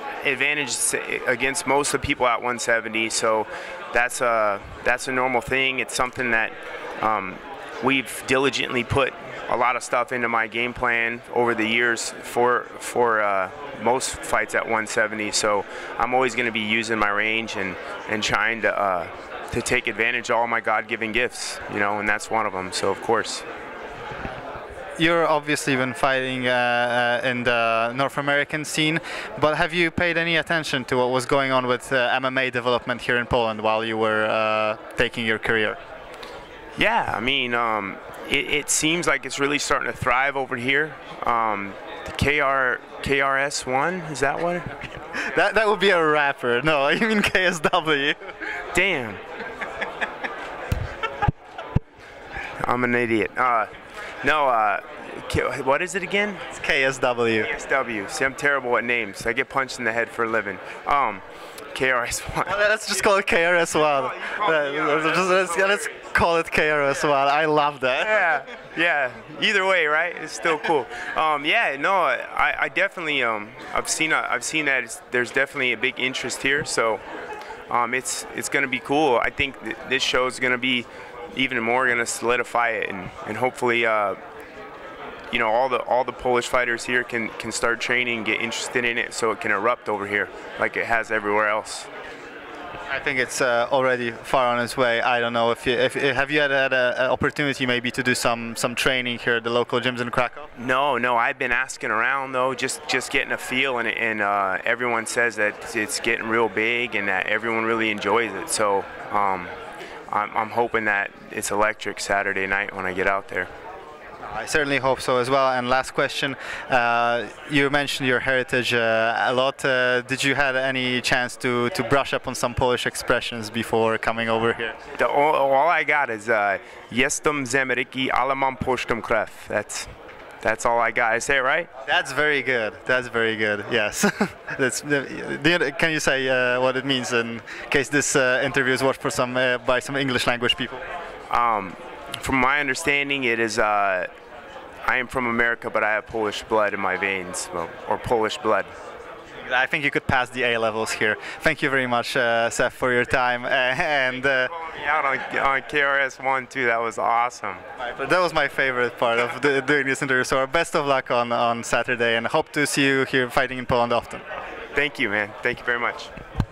advantage against most of the people at 170, so that's a that's a normal thing. It's something that um, we've diligently put a lot of stuff into my game plan over the years for for uh, most fights at 170. So I'm always going to be using my range and and trying to uh, to take advantage of all my God-given gifts, you know, and that's one of them. So of course. You're obviously been fighting uh, uh in the North American scene, but have you paid any attention to what was going on with uh, MMA development here in Poland while you were uh, taking your career? Yeah, I mean, um, it, it, seems like it's really starting to thrive over here. Um, the KR KRS one is that one? that that would be a rapper. No, you mean KSW. Damn. I'm an idiot. Uh, no, uh, what is it again? It's KSW. KSW. See, I'm terrible at names. I get punched in the head for a living. Um, KRS-One. let's just call it KRS-One. Oh, let's, let's, call it KRS-One. I love that. Yeah, yeah. Either way, right? It's still cool. Um, yeah, no, I, I definitely, um, I've seen, uh, I've seen that there's definitely a big interest here. So, um, it's, it's going to be cool. I think th this show is going to be even more going to solidify it, and, and hopefully. Uh, you know all the all the Polish fighters here can can start training, get interested in it, so it can erupt over here like it has everywhere else. I think it's uh, already far on its way. I don't know if you if, have you had, had an opportunity maybe to do some some training here at the local gyms in Krakow. No, no. I've been asking around though, just just getting a feel, and, and uh, everyone says that it's getting real big and that everyone really enjoys it. So um, I'm, I'm hoping that it's electric Saturday night when I get out there. I certainly hope so as well. And last question, uh, you mentioned your heritage uh, a lot. Uh, did you have any chance to, to brush up on some Polish expressions before coming over here? The, all, all I got is uh, Jestem z Ameryki, ale mam polską krew. That's that's all I got. I say it right? That's very good. That's very good. Yes. That's, can you say uh, what it means in case this uh, interview is watched for some uh, by some English language people? Um, from my understanding, it is uh, I am from America, but I have Polish blood in my veins, well, or Polish blood. I think you could pass the A levels here. Thank you very much, uh, Seth, for your time. Uh, and uh, out on, on KRS One too. That was awesome. That was my favorite part of the, doing this interview. So best of luck on on Saturday, and hope to see you here fighting in Poland often. Thank you, man. Thank you very much.